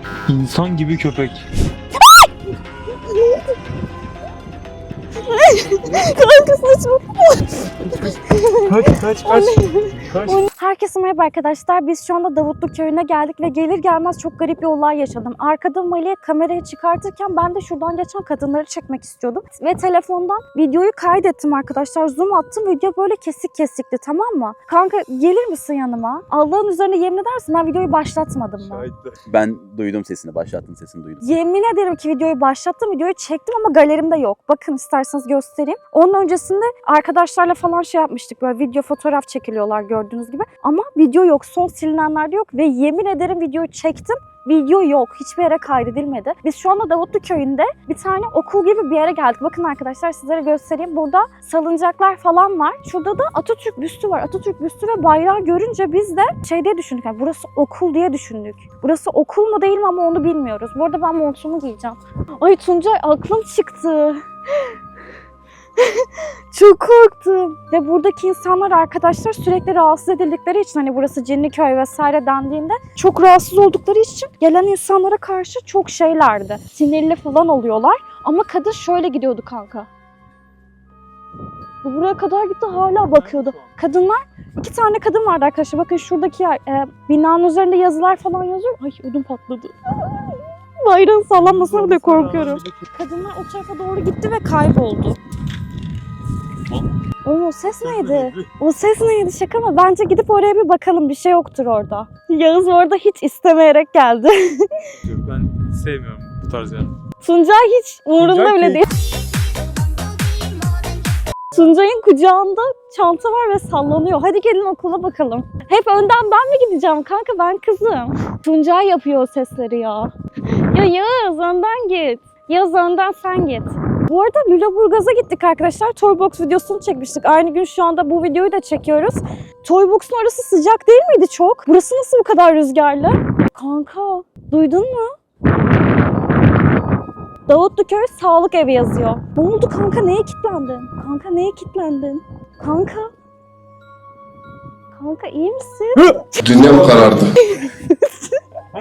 İnsan gibi köpek. Kanka saçma. Kaç kaç kaç. kaç. Herkese merhaba arkadaşlar. Biz şu anda Davutlu köyüne geldik ve gelir gelmez çok garip bir olay yaşadım. Arkada Mali'ye kamerayı çıkartırken ben de şuradan geçen kadınları çekmek istiyordum. Ve telefondan videoyu kaydettim arkadaşlar. Zoom attım. Video böyle kesik kesikti tamam mı? Kanka gelir misin yanıma? Allah'ın üzerine yemin edersin ben videoyu başlatmadım mı? Ben duydum sesini, başlattın sesini duydum. Yemin ederim ki videoyu başlattım, videoyu çektim ama galerimde yok. Bakın isterseniz göstereyim. Onun öncesinde arkadaşlarla falan şey yapmıştık. Böyle video fotoğraf çekiliyorlar gördüğünüz gibi. Ama video yok, son silinenler de yok ve yemin ederim videoyu çektim. Video yok. Hiçbir yere kaydedilmedi. Biz şu anda Davutlu köyünde bir tane okul gibi bir yere geldik. Bakın arkadaşlar sizlere göstereyim. Burada salıncaklar falan var. Şurada da Atatürk büstü var. Atatürk büstü ve bayrağı görünce biz de şey diye düşündük. Yani burası okul diye düşündük. Burası okul mu değil mi ama onu bilmiyoruz. Bu arada ben montumu giyeceğim. Ay Tuncay aklım çıktı. Çok korktum. Ve buradaki insanlar arkadaşlar sürekli rahatsız edildikleri için hani burası Cinliköy vesaire dendiğinde çok rahatsız oldukları için gelen insanlara karşı çok şeylerdi. Sinirli falan oluyorlar. Ama kadın şöyle gidiyordu kanka. Bu Buraya kadar gitti hala bakıyordu. Kadınlar, iki tane kadın vardı arkadaşlar. Bakın şuradaki yer, e, binanın üzerinde yazılar falan yazıyor. Ay ödüm patladı. Bayrağın sallanmasına bile korkuyorum. Kadınlar o tarafa doğru gitti ve kayboldu. Oğlum o ses neydi? O ses neydi şaka mı? Bence gidip oraya bir bakalım bir şey yoktur orada. Yağız orada hiç istemeyerek geldi. Ben sevmiyorum bu tarz yani. Tuncay hiç umurunda Tuncay bile ki- değil. Tuncay'ın kucağında çanta var ve sallanıyor. Hadi gelin okula bakalım. Hep önden ben mi gideceğim kanka ben kızım. Tuncay yapıyor o sesleri ya. Ya Yağız önden git. Yağız önden sen git. Bu arada Lüleburgaz'a gittik arkadaşlar. Toybox videosunu çekmiştik. Aynı gün şu anda bu videoyu da çekiyoruz. Toybox'un orası sıcak değil miydi çok? Burası nasıl bu kadar rüzgarlı? Kanka duydun mu? Davutluköy Sağlık Evi yazıyor. Ne oldu kanka neye kilitlendin? Kanka neye kilitlendin? Kanka? Kanka iyi misin? Dünya mı karardı?